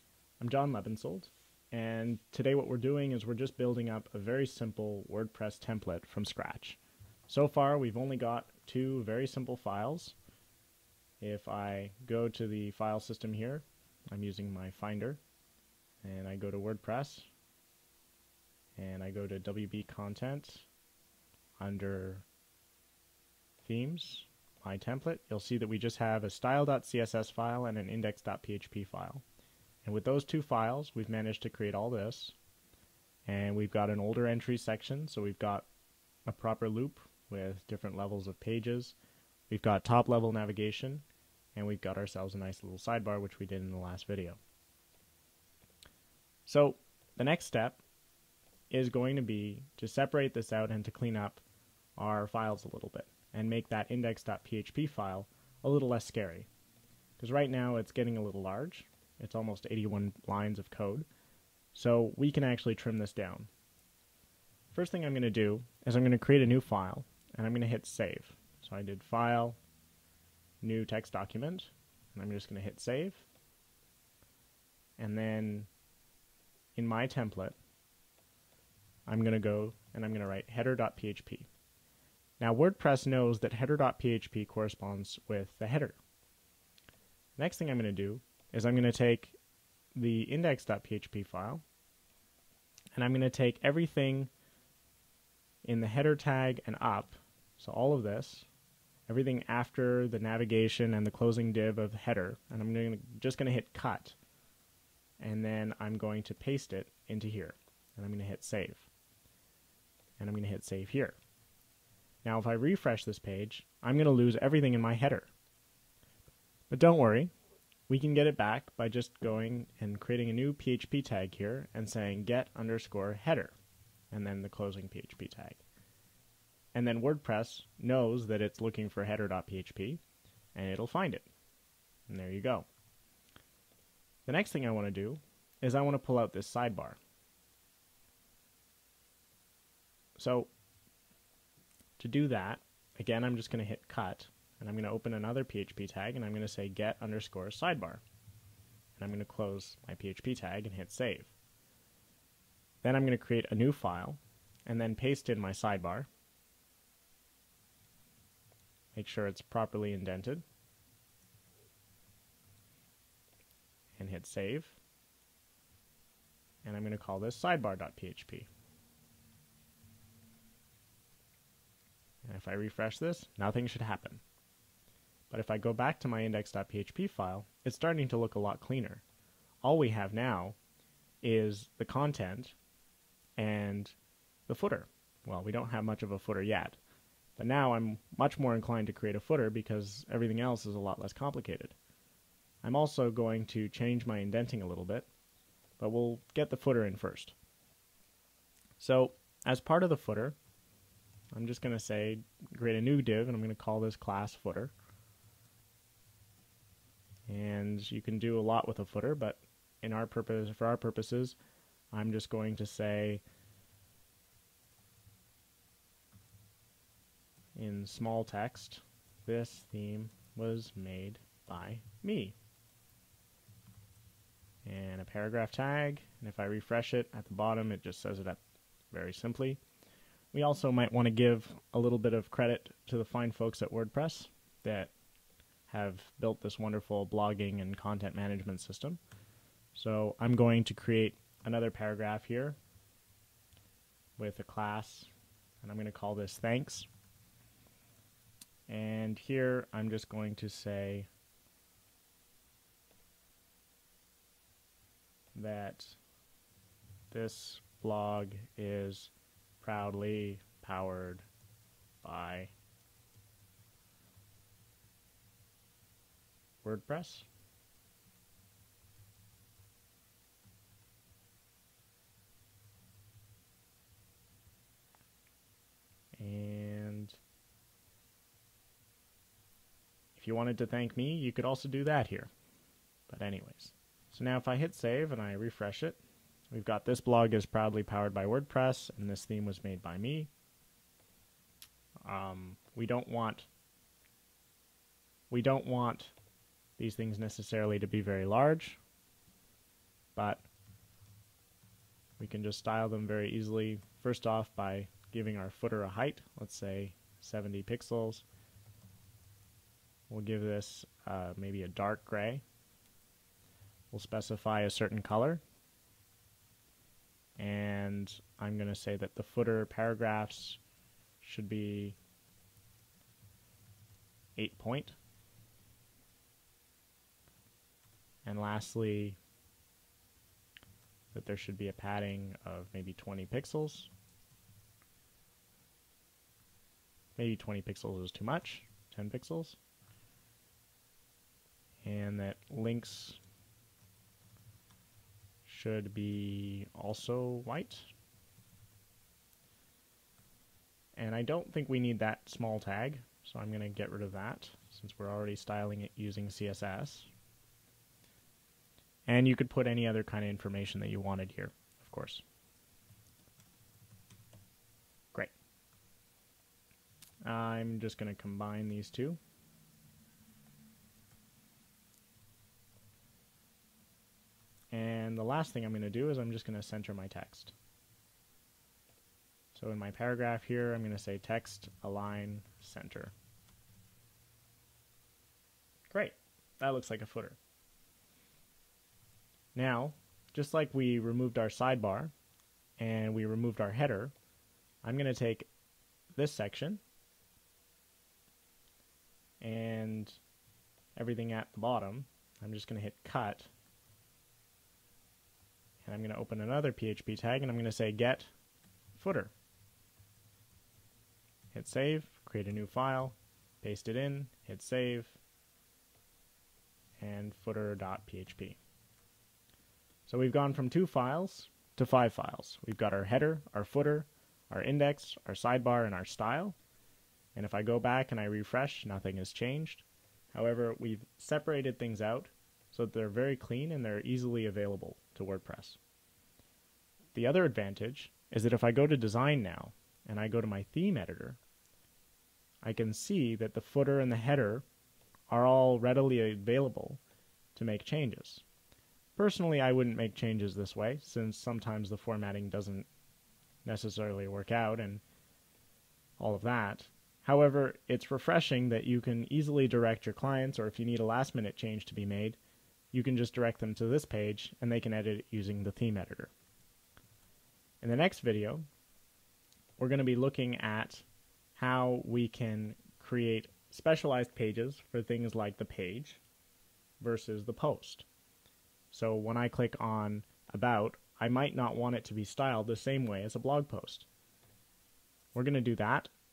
I'm John Lebensold, and today what we're doing is we're just building up a very simple WordPress template from scratch. So far we've only got two very simple files. If I go to the file system here, I'm using my Finder, and I go to WordPress, and I go to WP Content under Themes, my template, you'll see that we just have a style.css file and an index.php file. And with those two files, we've managed to create all this. And we've got an older entry section, so we've got a proper loop with different levels of pages. We've got top level navigation, and we've got ourselves a nice little sidebar, which we did in the last video. So the next step is going to be to separate this out and to clean up our files a little bit and make that index.php file a little less scary. Because right now it's getting a little large. It's almost 81 lines of code. So we can actually trim this down. First thing I'm going to do is I'm going to create a new file and I'm going to hit save. So I did file, new text document, and I'm just going to hit save. And then in my template, I'm going to go and I'm going to write header.php. Now WordPress knows that header.php corresponds with the header. Next thing I'm going to do is I'm going to take the index.php file and I'm going to take everything in the header tag and up, so all of this, everything after the navigation and the closing div of header, and I'm to, just going to hit cut, and then I'm going to paste it into here, and I'm going to hit save, and I'm going to hit save here. Now if I refresh this page, I'm going to lose everything in my header. But don't worry, we can get it back by just going and creating a new PHP tag here and saying get underscore header, and then the closing PHP tag. And then WordPress knows that it's looking for header.php, and it'll find it. And there you go. The next thing I want to do is I want to pull out this sidebar. So to do that, again, I'm just going to hit cut, and I'm going to open another PHP tag, and I'm going to say get underscore sidebar. And I'm going to close my PHP tag and hit save. Then I'm going to create a new file, and then paste in my sidebar. Make sure it's properly indented. And hit save. And I'm going to call this sidebar.php. And if I refresh this, nothing should happen. But if I go back to my index.php file, it's starting to look a lot cleaner. All we have now is the content and the footer. Well, we don't have much of a footer yet, but now I'm much more inclined to create a footer because everything else is a lot less complicated. I'm also going to change my indenting a little bit, but we'll get the footer in first. So, as part of the footer, I'm just going to say create a new div and I'm going to call this class footer. And you can do a lot with a footer, but in our purpose for our purposes, I'm just going to say in small text, this theme was made by me. And a paragraph tag, and if I refresh it at the bottom, it just says it up very simply. We also might want to give a little bit of credit to the fine folks at WordPress that have built this wonderful blogging and content management system. So I'm going to create another paragraph here with a class, and I'm going to call this thanks. And here I'm just going to say that this blog is proudly powered by WordPress. And if you wanted to thank me, you could also do that here. But anyways. So now if I hit save and I refresh it, We've got this blog is proudly powered by WordPress, and this theme was made by me. Um, we don't want we don't want these things necessarily to be very large, but we can just style them very easily. First off, by giving our footer a height, let's say 70 pixels. We'll give this uh, maybe a dark gray. We'll specify a certain color. And I'm going to say that the footer paragraphs should be 8 point. And lastly, that there should be a padding of maybe 20 pixels. Maybe 20 pixels is too much, 10 pixels. And that links should be also white. And I don't think we need that small tag, so I'm going to get rid of that since we're already styling it using CSS. And you could put any other kind of information that you wanted here, of course. Great. I'm just going to combine these two. And the last thing I'm going to do is I'm just going to center my text. So in my paragraph here, I'm going to say text align center. Great. That looks like a footer. Now, just like we removed our sidebar and we removed our header, I'm going to take this section and everything at the bottom. I'm just going to hit cut and I'm going to open another PHP tag and I'm going to say get footer. Hit save, create a new file, paste it in, hit save, and footer.php. So we've gone from two files to five files. We've got our header, our footer, our index, our sidebar, and our style. And if I go back and I refresh, nothing has changed. However, we've separated things out so that they're very clean and they're easily available to WordPress. The other advantage is that if I go to design now and I go to my theme editor, I can see that the footer and the header are all readily available to make changes. Personally, I wouldn't make changes this way, since sometimes the formatting doesn't necessarily work out and all of that. However, it's refreshing that you can easily direct your clients, or if you need a last minute change to be made, you can just direct them to this page and they can edit it using the theme editor. In the next video, we're going to be looking at how we can create specialized pages for things like the page versus the post. So when I click on About, I might not want it to be styled the same way as a blog post. We're going to do that.